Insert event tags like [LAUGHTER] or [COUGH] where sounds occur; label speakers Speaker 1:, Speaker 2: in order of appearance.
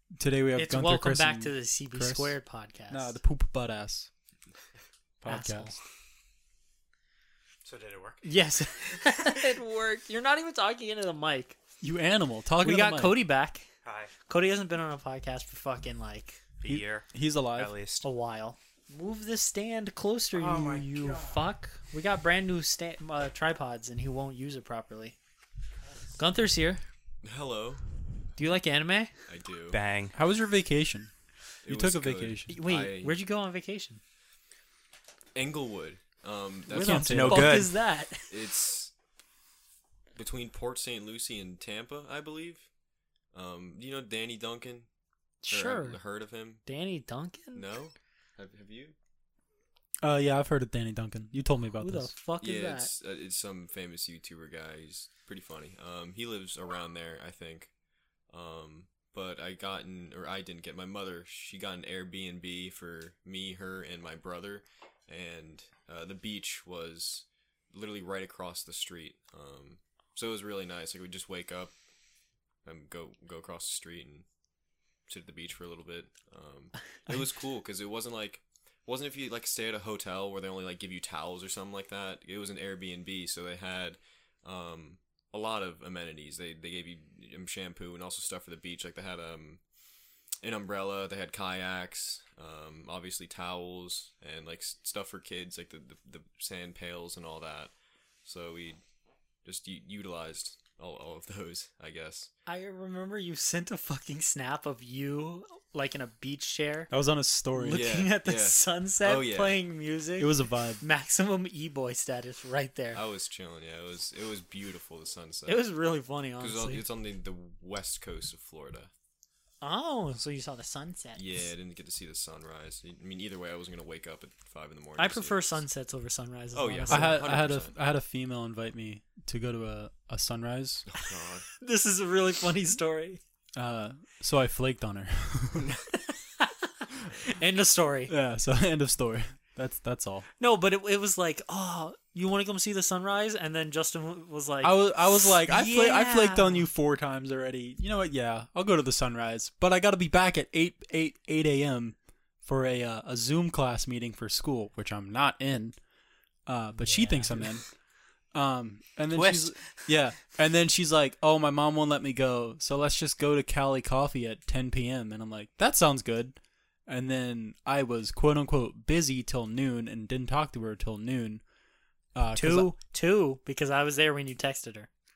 Speaker 1: today we have
Speaker 2: It's
Speaker 1: Gunther,
Speaker 2: welcome
Speaker 1: Chris,
Speaker 2: back
Speaker 1: and-
Speaker 2: to the CB
Speaker 1: Chris.
Speaker 2: Squared podcast.
Speaker 1: Nah, the Poop Butt Ass
Speaker 2: Asshole.
Speaker 1: Podcast.
Speaker 3: So did it work?
Speaker 2: yes, it worked. You're not even talking into the mic.
Speaker 1: You animal, talking.
Speaker 2: we
Speaker 1: to the
Speaker 2: got
Speaker 1: mic.
Speaker 2: Cody back.
Speaker 3: Hi.
Speaker 2: Cody hasn't been on a podcast for fucking like
Speaker 3: A
Speaker 1: He-
Speaker 3: year,
Speaker 1: He's alive.
Speaker 3: at least.
Speaker 2: a while. Move this stand closer,
Speaker 3: Oh
Speaker 2: you,
Speaker 3: my
Speaker 2: you
Speaker 3: God.
Speaker 2: fuck. We got brand new sta- uh, tripods, and he won't use it properly. Gunther's here.
Speaker 4: Hello.
Speaker 2: Do you like anime?
Speaker 4: I do.
Speaker 3: Bang.
Speaker 1: How was your vacation?
Speaker 4: It
Speaker 1: you
Speaker 4: was
Speaker 1: took a
Speaker 4: good.
Speaker 1: vacation.
Speaker 2: Wait,
Speaker 4: I-
Speaker 2: where'd you go on vacation?
Speaker 4: Englewood. Um,
Speaker 1: Where
Speaker 4: that's
Speaker 1: the
Speaker 4: on-
Speaker 1: f-
Speaker 3: no
Speaker 2: fuck
Speaker 3: good.
Speaker 2: is that? [LAUGHS]
Speaker 4: it's between Port St. Lucie and Tampa, I believe. Um, you know Danny Duncan. Or, uh,
Speaker 2: Sure.
Speaker 4: Heard of him?
Speaker 2: Danny Duncan?
Speaker 4: No. Have Have you?
Speaker 1: Uh, yeah, I've heard of Danny Duncan. You told me about
Speaker 2: Who the
Speaker 1: this.
Speaker 2: fuck
Speaker 4: yeah,
Speaker 2: is that?
Speaker 4: it's uh, it's some famous YouTuber guy. He's pretty funny. Um, he lives around there, I think. Um, but I gotten or I didn't get my mother. She got an Airbnb for me, her, and my brother, and uh, the beach was literally right across the street. Um, so it was really nice. Like we just wake up and go go across the street and sit at the beach for a little bit. Um, it was cool because it wasn't like wasn't if you like stay at a hotel where they only like give you towels or something like that. It was an Airbnb, so they had um, a lot of amenities. They they gave you um, shampoo and also stuff for the beach. Like they had um, an umbrella, they had kayaks, um, obviously towels and like s- stuff for kids, like the, the the sand pails and all that. So we just u- utilized all, all of [LAUGHS] those, I guess.
Speaker 2: I remember you sent a fucking snap of you like in a beach chair
Speaker 1: That was on his story.
Speaker 4: Look-
Speaker 2: looking
Speaker 4: Oh, Yeah,
Speaker 2: at the
Speaker 4: yeah.
Speaker 2: sunset
Speaker 4: Oh, yeah.
Speaker 2: playing music.
Speaker 1: It was a vibe.
Speaker 2: [LAUGHS] maximum e boy status right there.
Speaker 4: I was uh, chilling. Yeah, it was it was beautiful the sunset.
Speaker 2: it was really funny,
Speaker 4: 'Cause it's on,
Speaker 2: honestly.
Speaker 4: it's on the, the west coast of Florida.
Speaker 2: Oh, so you saw the sunset.
Speaker 4: Yeah, I didn't get to see the sunrise. I mean, either way, I wasn't gonna wake up at five in the morning.
Speaker 2: I
Speaker 4: to see
Speaker 2: prefer
Speaker 4: it.
Speaker 2: sunsets over sunrises.
Speaker 4: Oh, yeah.
Speaker 2: [LAUGHS] honestly.
Speaker 1: I had I had a
Speaker 4: 100%.
Speaker 1: I had a female invite me to go to a, a sunrise.
Speaker 4: Oh, God.
Speaker 2: This is a really funny story.
Speaker 1: Uh, so I flaked on her. [LAUGHS]
Speaker 2: End of story.
Speaker 1: yeah. So [LAUGHS] end of story. That's that's all.
Speaker 2: No, but it, it was like, oh, you want to come see the sunrise? And then Justin w- was like,
Speaker 1: I was I was like I fla- I
Speaker 2: Yeah.
Speaker 1: flaked on you four times already. You know what? Yeah, I'll go to the sunrise, but I got to be back at eight eight eight a.m. for a uh, a Zoom class meeting for school, which I'm not in. Uh, but she thinks I'm in. Um, and then
Speaker 3: Twist.
Speaker 1: she's
Speaker 2: [LAUGHS]
Speaker 1: yeah, and then she's like, "Oh, my mom won't let me go, so let's just go to Cali Coffee at 10 p.m." And I'm like, "That sounds good." And then I was quote unquote busy till noon and didn't talk to her till noon. Uh, 'cause I-
Speaker 2: two, two, because I was there when you texted her.